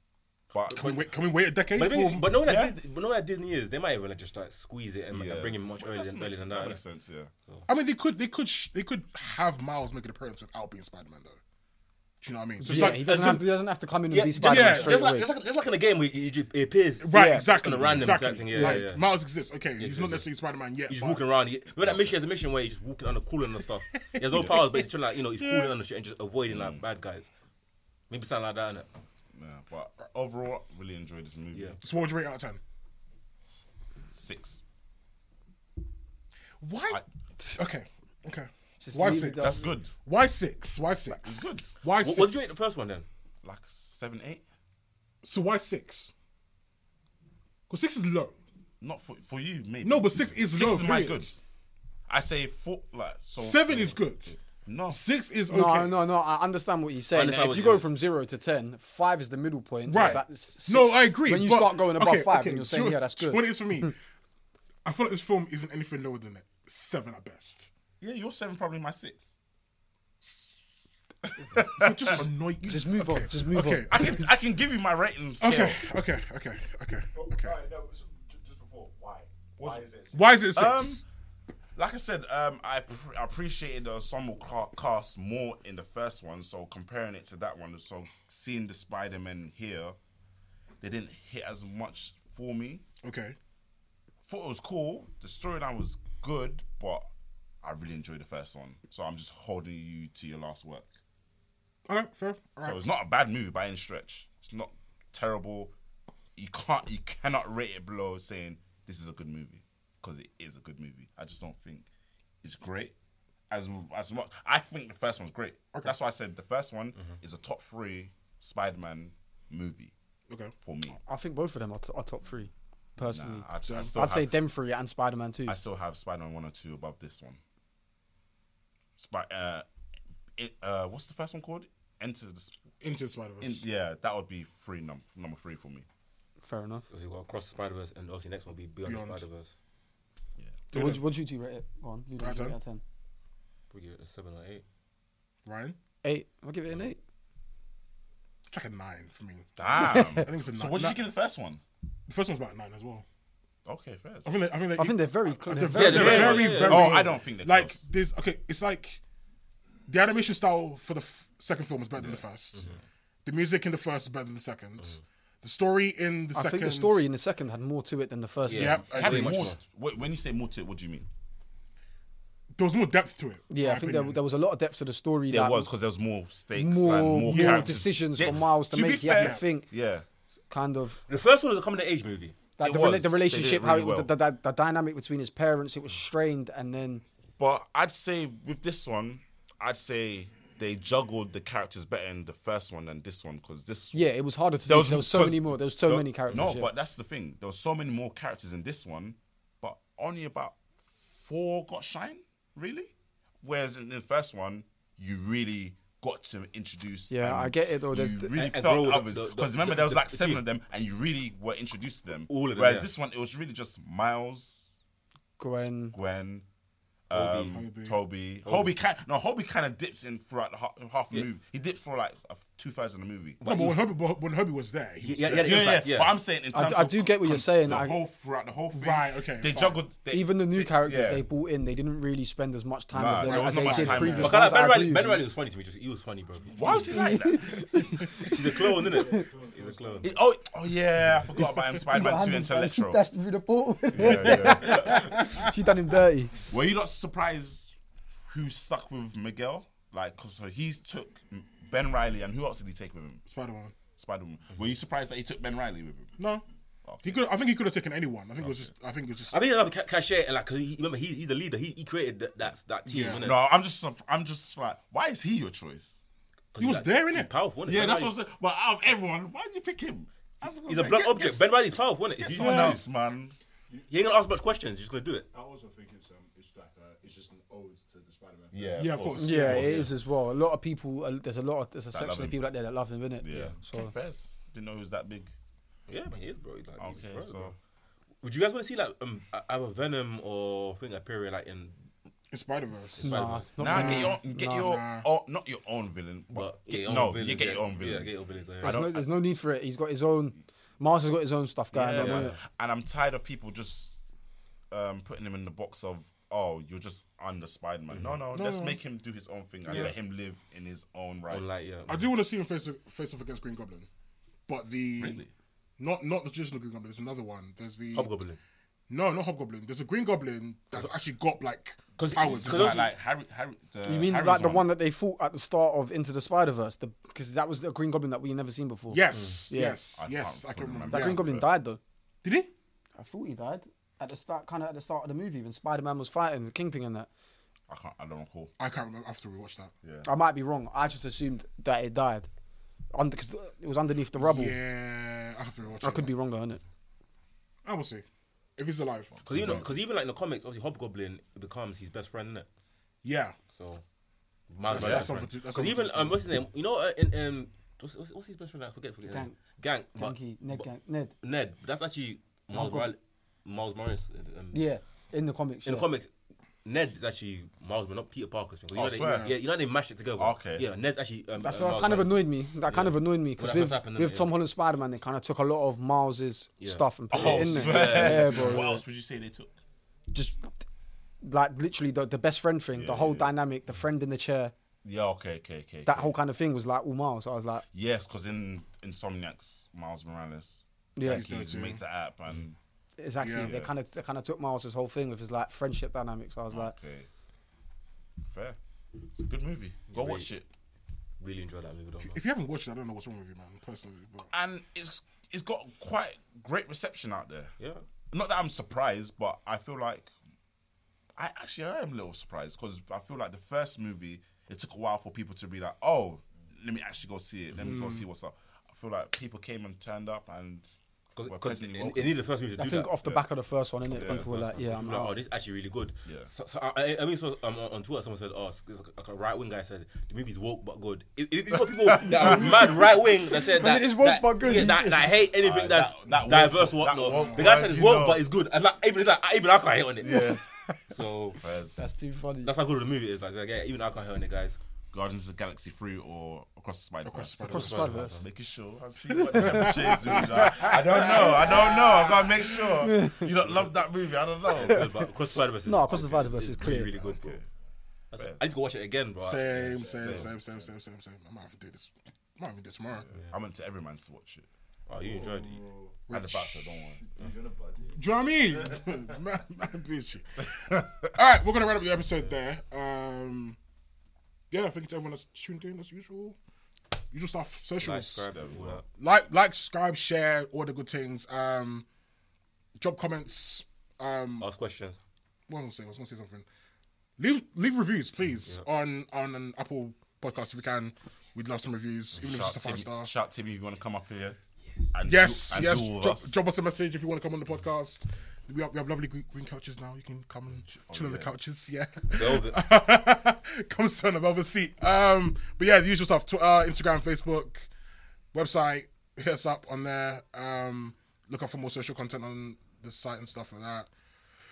But Can we wait? Can we wait a decade? But, the thing is, for- but knowing that Disney, but knowing that Disney is, they might even like, just like squeeze it and like, Yeah. bring him much Well, earlier that's than earlier makes- than That that. makes sense. Yeah. I mean, they could, they could, sh- they could have Miles make an appearance without being Spider Man, though. Do you know what I mean? So it's Yeah, like- he doesn't as have in- to. He doesn't have to come in and Yeah, be just, Spider-Man yeah, just straight like away. just like just like in a game where you, you, it appears Right, Yeah. exactly. Kinda random exactly. type thing, yeah, Like, yeah, yeah. Miles exists. Okay, he's yeah. not necessarily Spider Man yet. He's but- walking around. He- Remember that mission? The mission where he's just walking under, cooling and stuff. He has no powers, but he's trying like you know he's cooling under shit and just avoiding like bad guys. Maybe something like that. Innit? Yeah. But overall, really enjoyed this movie. Yeah. So what would you rate out of ten? Six. Why? Okay, okay. Just Why leave it six? there. That's good. Why six? Why six? Good. Why What, six? what did you rate the first one then? Like seven, eight. so why six? Because six is low. Not for for you, maybe. No, but six is six low. is my period. good. I say four. Like so. Seven is good. No. Six is okay. No, no, no. I understand what you're saying. understand If what you you're go saying. from zero to ten, five is the middle point. Right. It's like six. No, I agree. When you but- start going above okay, five, okay, and you're do saying, you- yeah, that's do you good. Hmm. know What it is for me, I feel like this film isn't anything lower than it. Seven at best. Yeah, your seven probably my six. I just annoy you. Just move okay. on. Just move okay. I can I can give you my rating scale. Okay, okay, okay, okay, Oh, okay. alright, no, so j- just before, why? Why is it? Why is it six? Um, like I said, um, I pr- appreciated the ensemble ca- cast more in the first one, so comparing it to that one, so seeing the Spider Man here, they didn't hit as much for me. okay. Thought it was cool. The storyline was good, but I really enjoyed the first one, so I'm just holding you to your last work. All right, fair. All So right. it's not a bad movie by any stretch. It's not terrible. You can't, you cannot rate it below saying this is a good movie because it is a good movie. I just don't think it's great as as much. I think the first one's great. That's why I said the first one Mm-hmm. is a top three Spider-Man movie Okay. for me. I think both of them are, t- are top three. personally. I, I still I'd have, say them three and Spider Man too. I still have Spider-Man one or two above this one. Spy, uh, it, uh, what's the first one called? Enter the. Sp- Into the Spider in, Verse. yeah, that would be three num- number three for me. Fair enough. Because you got Across the Spider Verse, and obviously next one will be Beyond, Beyond. the Spider Verse. So would, would you two rate it? Go on, you Out guys of rate it ten. out of ten. Probably give it a uh, seven or eight. Ryan, Eight. I'll give it an eight. it's like a nine for me. Damn. I think it's a nine. so what did Nah, you give the first one? The first one's about a nine as well. Okay, first. I think. They, I think. They, I think they're very close. They're They're very, Yeah, they're yeah, very, yeah. very. Oh, I don't think they're like close. this. Okay, it's like the animation style for the f- second film is better than the 1st Mm-hmm. The music in the first is better than the 2nd The story in the I second. think the story in the second had more to it than the first. Yeah, Yeah, I Have agree. you much more, so. wait, when you say more to it, what do you mean? There was more depth to it. in Yeah, my I think there, opinion. there was a lot of depth to the story. There that was because there was more stakes more, and more, more, characters. decisions Yeah, for Miles to, be make. You had fair, to think, Yeah, kind of The first one was a coming of age movie. like It the, rela- was. the They did it relationship, how really it, was- well. the, the, the dynamic between his parents, it was strained, and then but I'd say with this one, I'd say they juggled the characters better in the first one than this one because this yeah, it was harder to. There do. was- there was so 'cause- many more. There was so No- many characters. No, yeah. but that's the thing. There were so many more characters in this one, but only about four got shine, really. Whereas in the first one, you really got to introduce. Yeah, and I get it though. There's you the- really And- and felt grow the- others the- the- because remember there was the- like the seven team. of them, and you really were introduced to them. All of them, Whereas yeah. this one, it was really just Miles, Gwen, Gwen. Hobie. Um, Hobie. Toby, Hobie kind no Hobie kind of dips in throughout the half, half the movie. He dipped for like two thirds of the movie. No, but when Herbie, but when Herbie was there, he was Yeah, there. yeah, yeah, Yeah, yeah, yeah. But I'm saying in I- terms I of do get what you're cons- saying, The I- whole throughout the whole thing, Right, okay, They fine. juggled they, even the new they- characters yeah. they brought in, they didn't really spend as much time with Nah, there them as wasn't they much did time previous there. But ones. That's kind of, ben, I agree Riley, with ben you. Riley was funny to me. Just he was funny, bro. Why was he like that? He's a clone, isn't it? He's a clone. He- oh, oh yeah, I forgot about him. Spider-Man Hand 2 him- Intellectual. She dashed through the portal. Yeah, yeah. she done him dirty. Were you not surprised who stuck with Miguel? Like, 'cause so he took Ben Riley, and who else did he take with him? Spider Man. Spider-Man. Were you surprised that he took Ben Riley with him? No, Oh, he could. I think he could have taken anyone. I think it was just. I think it was just. I think another ca- cachet, like 'cause he, remember he, he's the leader. He, he created that that, that team, Yeah. innit? No, I'm just, surp- I'm just like, why is he your choice? he was there, He's innit? powerful, innit? Yeah, Ben that's Riley- what. I'm saying. Well, out of everyone, why did you pick him? He's a blunt object. Ben Riley's powerful, isn't it? He, Someone else, man. he ain't gonna ask much questions. He's just gonna do it. I also think it's um, it's like uh, it's just an ode to the Spider-Man. Yeah, of course. Yeah, it is as well. A lot of people. Uh, there's a lot of there's a love section him. of people out there that love him, isn't it? Yeah. So Confess. Didn't know he was that big. Yeah, man, he is, bro. He's like, he's Okay, bro, so bro. would you guys want to see like um a- either Venom or thing appear like in? In Spider Verse. nah, Spider-Man. not nah, for me. get your own, get Nah, your nah. oh, not your own villain, but, But get your own no, villains, you get yeah. your own Yeah, villain. get your own villains. I There's don't- no, there's no need for it. He's got his own. Mars has got his own stuff going on. Yeah. innit? And I'm tired of people just um, putting him in the box of oh, you're just under Spider Man. No, no, let's make him do his own thing and let him live in his own right. Like yeah, I do want to see him face face off against Green Goblin, but the Really? not not the traditional Green Goblin. There's another one. There's the Hobgoblin. No, not Hobgoblin. There's a Green Goblin that's actually got like 'Cause- powers. It's 'cause like, like- like Harry, Harry. The You mean Harry's like the one that they fought at the start of Into the Spider Verse? Because that was the Green Goblin that we never seen before. yes, Mm. Yeah. yes, I yes. I can't can remember. remember. that yeah. Green Goblin died though. Did he? I thought he died at the start, kind of at the start of the movie when Spider Man was fighting the Kingpin and that. I can't. I don't recall. I can't remember. I have to rewatch that. I might be wrong. I just assumed that it died, because it was underneath the rubble. Yeah, I have to rewatch it. I could be wrong though, innit? I will see if he's alive. Because you know, because even like in the comics, obviously Hobgoblin becomes his best friend, innit? Yeah, So, might as well That's- be that's his something to- friend. that's 'Cause something even to um, what's his name? You know, uh, in, um, what's, what's, what's his best friend? I forget. forget Gank. Gang. Gang. Ganky, Ned, Gank, Ned. Ned. but That's actually Miles, Hobgoblin. Riley, Miles Morris. Um, Yeah, in the comics. In the yeah. comics, Ned is actually Miles, but not Peter Parker's thing. 'Cause You Oh, know they, swear. Yeah, you know they mashed it together. Okay. Yeah, Ned's actually. Um, That's uh, what Miles kind of Morales. annoyed me. That kind of annoyed me Well, because that's with, what's happened, with innit? Tom Yeah. Holland Spider Man, they kind of took a lot of Miles's Yeah. stuff and put Oh, it in swear. there. Yeah, bro. What else would you say they took? Just like literally the, the best friend thing, the whole dynamic, the friend in the chair, Yeah. Okay. Okay. Okay. that okay. whole kind of thing was like all Miles. I was like, Yes, because in Insomniac's Miles Morales, yeah, like he's there too. made to app Mm. and exactly. Yeah. They kind of they kind of took Miles's whole thing with his like friendship dynamics. I was like, okay, fair. It's a good movie. Go watch it. Really enjoyed that movie, though. man. if you haven't watched it, I don't know what's wrong with you, man. Personally, but And it's it's got quite great reception out there. Yeah. Not that I'm surprised, but I feel like I actually I am a little surprised because I feel like the first movie it took a while for people to be like, oh, let me actually go see it. Let me go see what's up. I feel like people came and turned up and We're Because pleasantly it, it welcomed. needed the first movie to I do think that. off the back of the first one, innit? Yeah, the people were first like, one. yeah, People I'm were like, out. oh, this is actually really good. Yeah. So, so I, I, I mean, so, um, on on Twitter, someone said, oh, it's- it's like a right wing guy said the movie's woke but good. It, it, it's got people that are mad right wing that said that it is woke that- but good. Yeah, that, that hate anything Aye, that's that- that diverse, woke- that whatnot. woke The guy word, said it's you woke know. but it's good, and like even like even I can't hate on it. Yeah. So Whereas That's too funny. that's how good the movie is. Like, like, yeah, even I can't hate on it, guys. Guardians of the Galaxy 3 or Across the Spider Across Verse. the Across the Spider-Verse. Spider-Verse. Making sure. I see what the temperature is. really, like, I don't know. I don't know. I gotta make sure. You don't love that movie. I don't know. Good, but Cross Spider Verse. No, Across the Spider-Verse is clear. Really, really good, bro. That's it. I need to go watch it again, bro. Same, same, same, same, same, same, same. I might have to do this. I might have to do this tomorrow. I went to every man's to watch it. Oh, you enjoyed it. At the back, so don't worry. He's on a budget. Do you know what I mean? man, man, bitch. All right, we're gonna wrap up the episode there. Um, yeah, thank you to everyone that's tuned in as usual. Usual stuff, Like, socials, subscribe, all that. like, like, subscribe, share, all the good things. Um, drop comments. Um, Ask questions. what was I gonna say? I was gonna say something. Leave leave reviews, please, on on an Apple podcast if you can. We'd love some reviews, even Shout if it's just a five Timmy, star. shout Timmy if you want to come up here. And Yes, do, and yes. Do all of Drop, us. drop us a message if you want to come on the podcast. We have, we have lovely green, green couches now. You can come and Oh, chill on the couches. Yeah. Velvet. come sit on another seat. Um, but yeah, the usual stuff: Twitter, Instagram, Facebook, website. Hit us up on there. Um, look out for more social content on the site and stuff like that.